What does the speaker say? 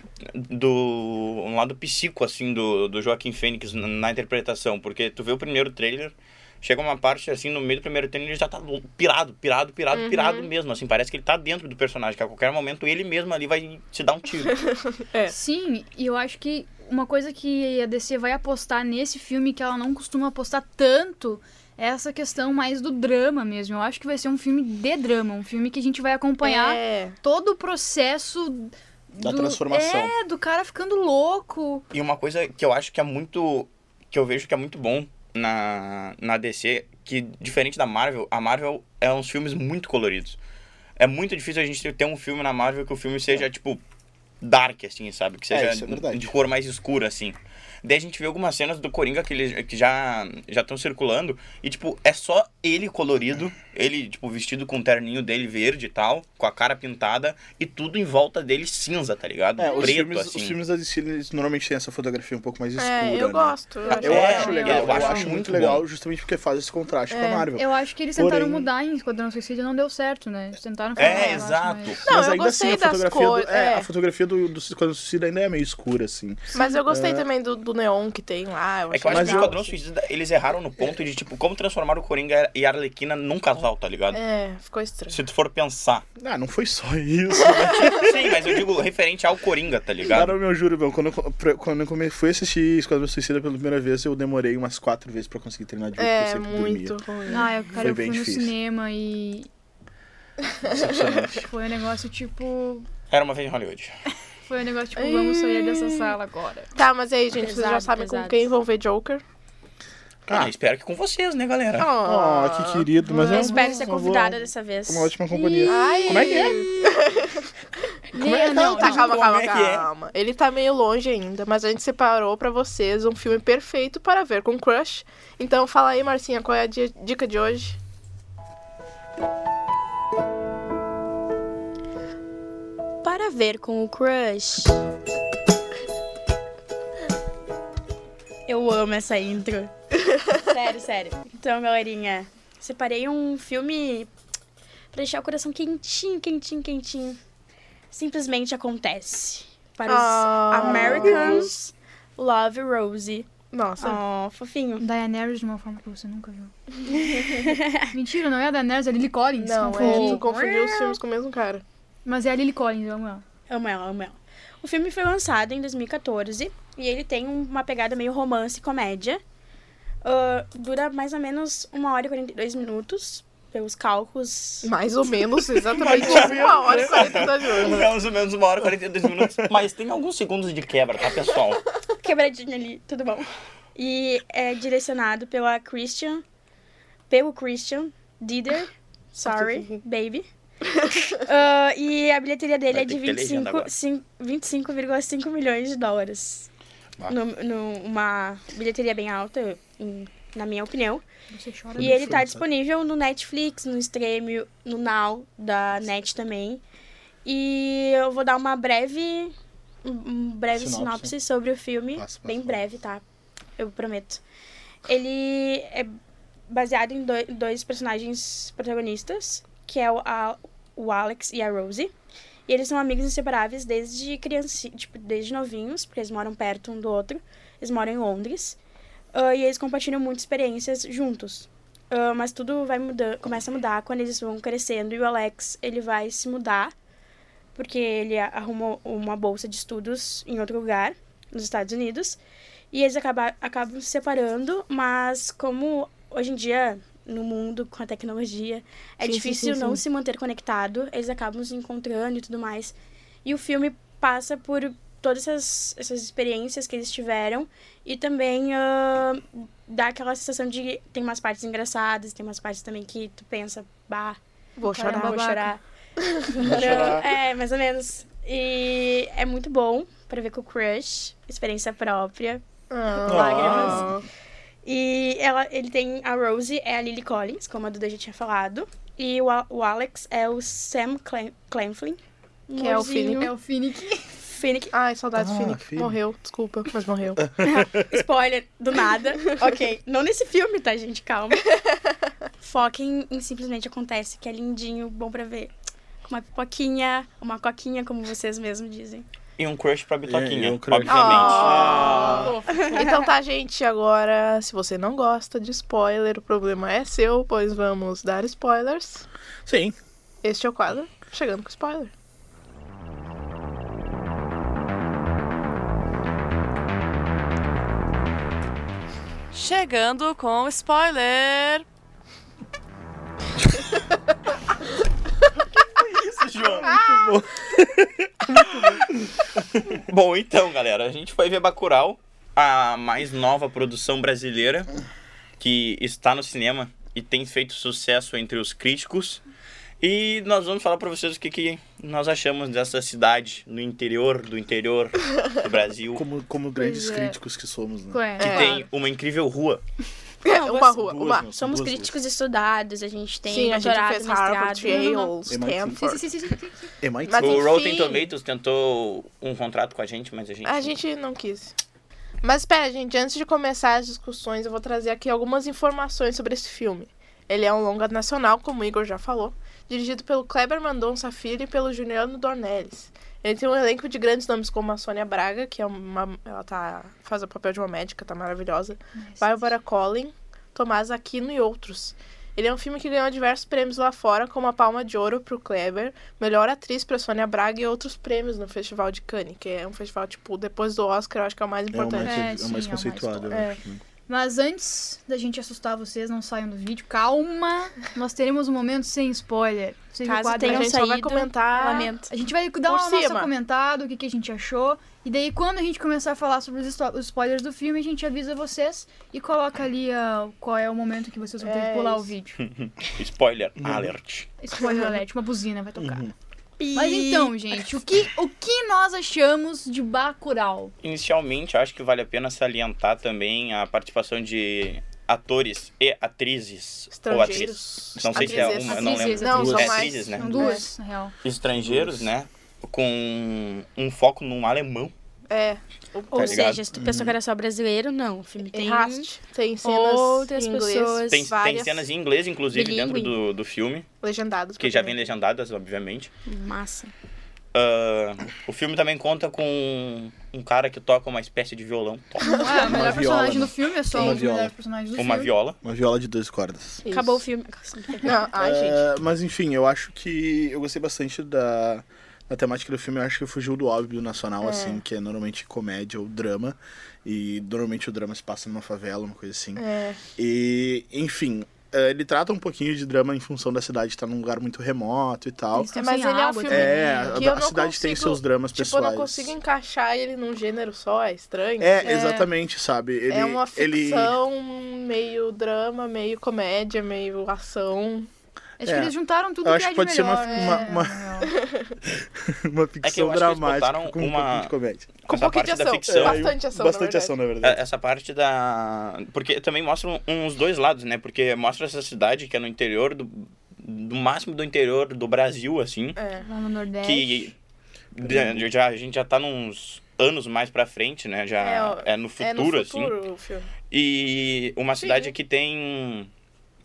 do um lado psíquico assim do, do Joaquim Fênix na, na interpretação, porque tu vê o primeiro trailer, chega uma parte assim no meio do primeiro trailer ele já tá lou- pirado, pirado, pirado, Uhum. pirado mesmo, assim, parece que ele tá dentro do personagem, que a qualquer momento ele mesmo ali vai te dar um tiro. É. Sim, e eu acho que uma coisa que a DC vai apostar nesse filme que ela não costuma apostar tanto é essa questão mais do drama mesmo. Eu acho que vai ser um filme de drama, um filme que a gente vai acompanhar É. todo o processo Da transformação. É, do cara ficando louco. E uma coisa que eu acho que é muito. que eu vejo que é muito bom na, na DC, que diferente da Marvel, a Marvel é uns filmes muito coloridos. É muito difícil a gente ter um filme na Marvel que o filme seja, tipo, dark, assim, sabe? Que É, seja isso é verdade. de cor mais escura, assim. Daí a gente vê algumas cenas do Coringa que, ele, que já já estão circulando. E, tipo, é só ele colorido. Ele, tipo, vestido com o terninho dele verde e tal. Com a cara pintada. E tudo em volta dele cinza, tá ligado? É, os, Preto, filmes, assim. os filmes da DC eles normalmente têm essa fotografia um pouco mais escura. É, eu né? gosto. Ah, Eu É, acho eu legal, eu, acho, muito muito legal, justamente porque faz esse contraste com a É, Marvel. Eu acho que eles tentaram Porém- mudar em Esquadrão Suicida não deu certo, né? Eles tentaram fazer um É, negócio, exato. mas- Não, Mas eu ainda assim, a gostei das fotografia, do, cores, é, é. a fotografia do, do Esquadrão Suicida ainda é meio escura, assim. Mas eu gostei também do, do neon que tem lá. Eu É que eu acho achei Mas que legal. o Esquadrão Suicida, eles erraram no ponto de, tipo, como transformar o Coringa e a Arlequina num casal, tá ligado? É, ficou estranho. Se tu for pensar. Ah, não foi só isso, né? Sim, mas eu digo referente ao Coringa, tá Cara, ligado? eu meu juro, meu, quando eu, co- quando eu come- fui assistir Esquadrão Suicida pela primeira vez, eu demorei umas quatro vezes pra conseguir terminar de ver, porque eu É, sempre muito dormia. ruim. Ah, eu, cara, Foi eu bem fui no difícil. cinema e Decepcionante. foi um negócio tipo. Era uma vez em Hollywood. Foi um negócio tipo, vamos sair dessa sala agora. Tá, mas e aí, gente, vocês já Pesado, sabem com pesado. quem vão ver Joker? Tá. Ah, espero que com vocês, né, galera? Ah. Oh, que querido, mas é Eu uma- espero ser uma boa- convidada dessa vez. Uma ótima companhia. Ai. Como é que é? Como é que não, Tá, calma, Como calma, é que é? calma. Ele tá meio longe ainda, mas a gente separou pra vocês um filme perfeito para ver com crush. Então fala aí, Marcinha, qual é a di- dica de hoje? Para ver com o crush. Eu amo essa intro. sério, sério. Então, galerinha, separei um filme pra deixar o coração quentinho, quentinho, quentinho. Simplesmente acontece. Para os Ah. Americans Love Rosie. Nossa. Oh, fofinho. Daenerys de uma forma que você nunca viu. Mentira, não é a Daenerys, é a Lily Collins. Não, é, confundi. tu confundiu os filmes com o mesmo cara. Mas é a Lily Collins, vamos lá. Amo ela, amo ela. O filme foi lançado em 2014 e ele tem um, uma pegada meio romance e comédia. Ah, dura mais ou menos 1 hora e 42 minutos, pelos cálculos. Mais ou menos, exatamente. Uma hora e 42 minutos. Mais ou menos uma hora e 42 minutos. Mas tem alguns segundos de quebra, tá, pessoal? Quebradinho ali, tudo bom. E é direcionado pela Christian, pelo Christian Dider, sorry, baby. Ah, e a bilheteria dele Vai é de ter que ter legenda 25 agora. cin- 25,5 milhões de dólares. Bah. Num- numa bilheteria bem alta, em- na minha opinião. Você chora. E ele tá disponível no Netflix, no Stream, no Now, da Net também. E eu vou dar uma breve, um- um breve Sinopse. sinopse. sobre o filme. Passa, passa, bem passa. breve, tá? Eu prometo. Ele é baseado em doi- dois personagens protagonistas, que é o, a- o Alex e a Rosie. E eles são amigos inseparáveis desde criança, tipo, desde novinhos, porque eles moram perto um do outro. Eles moram em Londres. Ah, e eles compartilham muitas experiências juntos. Ah, mas tudo vai mudando, começa a mudar quando eles vão crescendo e o Alex, ele vai se mudar porque ele a- arrumou uma bolsa de estudos em outro lugar, nos Estados Unidos. E eles acaba, acabam se separando, mas como hoje em dia, no mundo, com a tecnologia, é Sim, sim, difícil sim, não sim. se manter conectado, eles acabam se encontrando e tudo mais. E o filme passa por todas essas, essas experiências que eles tiveram e também ah, dá aquela sensação de tem umas partes engraçadas, tem umas partes também que tu pensa, bah, Vou Caramba, chorar. vou babaca. chorar. Vou chorar. É, mais ou menos. E é muito bom pra ver com o crush, experiência própria. Ah, Lágrimas. E ela, ele tem a Rose é a Lily Collins, como a Duda já tinha falado, e o, A- o Alex é o Sam Clem- Clemflin. Que é o Amorzinho. É o Finnick. Finnick. Ai, saudades Ah, do Phoenix. filho. Morreu, desculpa, mas morreu. Spoiler, do nada. ok, não nesse filme, tá, gente? Calma. Foquem em Simplesmente Acontece, que é lindinho, bom pra ver. Com uma pipoquinha, uma coquinha, como vocês mesmos dizem. E um crush pra Bitoquinha, É, um crush. obviamente. Ah. Ah. Então tá, gente, agora, se você não gosta de spoiler, o problema é seu, pois vamos dar spoilers. Sim. Este é o quadro Chegando com Spoiler. Chegando com spoiler. Isso, João, muito Ah! bom. Muito bom. bom, então, galera, a gente foi ver Bacurau, a mais nova produção brasileira que está no cinema e tem feito sucesso entre os críticos. E nós vamos falar pra vocês o que, que nós achamos dessa cidade no interior do interior do Brasil, Como, como grandes Pois é. críticos que somos, né? É. que tem uma incrível rua. Não, uma você- rua, Duas, uma. não, são Somos duas críticos estudados, a gente tem Sim, a gente doutorado, fez Harvard, mestrado. Yale. não, não. Yale, MIT. Sim, Stanford. sim, sim, sim, sim, sim. duas. MIT. Mas é o enfim- Rotten Tomatoes tentou um contrato com a gente, mas a gente. A gente não quis. Mas espera, gente, antes de começar as discussões, eu vou trazer aqui algumas informações sobre esse filme. Ele é um longa nacional, como o Igor já falou, dirigido pelo Kleber Mendonça Filho e pelo Juliano Dornelles. Ele tem um elenco de grandes nomes como a Sônia Braga, que é uma ela tá faz o papel de uma médica, tá maravilhosa. Bárbara Collin, Tomás Aquino e outros. Ele é um filme que ganhou diversos prêmios lá fora, como a Palma de Ouro pro Kleber, Melhor Atriz pra Sônia Braga e outros prêmios no Festival de Cannes, que é um festival, tipo, depois do Oscar, eu acho que é o mais É o mais, importante. É, é, o sim, mais é o conceituado, mais- eu acho. né? Mas antes da gente assustar vocês, não saiam do vídeo. Calma, nós teremos um momento sem spoiler. Vocês Caso aguardem. tenham a gente só vai saído, comentar... Lamento. A gente vai dar Por uma nossa cima. comentada, o que, que a gente achou. E daí, quando a gente começar a falar sobre os, esto- os spoilers do filme, a gente avisa vocês e coloca ali ah, qual é o momento que vocês vão ter É que pular o isso. vídeo. Spoiler alert. Spoiler alert, uma buzina É. vai tocar. Uhum. Uhum. Mas então, gente, o que, o que nós achamos de Bacurau? Inicialmente, eu acho que vale a pena salientar também a participação de atores e atrizes. Ou atrizes. Estrangeiros. Não sei se é Atrizes. uma, não Atrizes, lembro. Não, são é mais. atrizes, né? São duas, na real. Estrangeiros, né? Com um foco num alemão. É. Ou Tá ligado? seja, se tu pensou que era só brasileiro, não. O filme tem Erraste. Tem cenas outras em inglês, pessoas. Tem, tem várias cenas em inglês, inclusive, Bilíngue. dentro do, do filme, legendadas. que já vem provavelmente. legendadas, obviamente. massa. Ah, o filme também conta com um cara que toca uma espécie de violão, toca Não é o melhor viola, personagem né? do filme, é só Uma um dos viola. melhores personagens do uma filme. viola. Uma viola de duas cordas. Isso. Acabou o filme. Não, ai, gente. É, mas enfim, eu acho que eu gostei bastante da, da temática do filme. Eu acho que fugiu do óbvio nacional, assim, que é normalmente comédia ou drama. E normalmente o drama se passa numa favela, uma coisa assim. É. E, enfim, eh, ele trata um pouquinho de drama em função da cidade estar num lugar muito remoto e tal. Eles estão Mas sem ele é um água filme- também. É, a, Que eu a não cidade tem consigo- seus dramas Tipo, pessoais. eu não consigo encaixar ele num gênero só, é estranho. É, exatamente, sabe? Ele, é uma ele- ficção, meio drama, meio comédia, meio ação. Acho É. que eles juntaram tudo Eu que acho há que de pode ser melhor, uma- né? é. uma- uma- Não, uma É que eu ficção acho que eles dramática botaram com um uma- pouquinho de comédia. Com um Essa pouquinho de parte da ação. ficção. Bastante ação, na é Bastante verdade. ação, na verdade. É, essa parte da. Porque também mostra um- uns dois lados, né? Porque mostra essa cidade que é no interior do. do máximo do interior do Brasil, assim. É. Lá no Nordeste. Que. de- já- a gente já tá nos anos mais pra frente, né? É, Já ó, é, no é no futuro, assim. futuro o filme. E uma cidade que tem.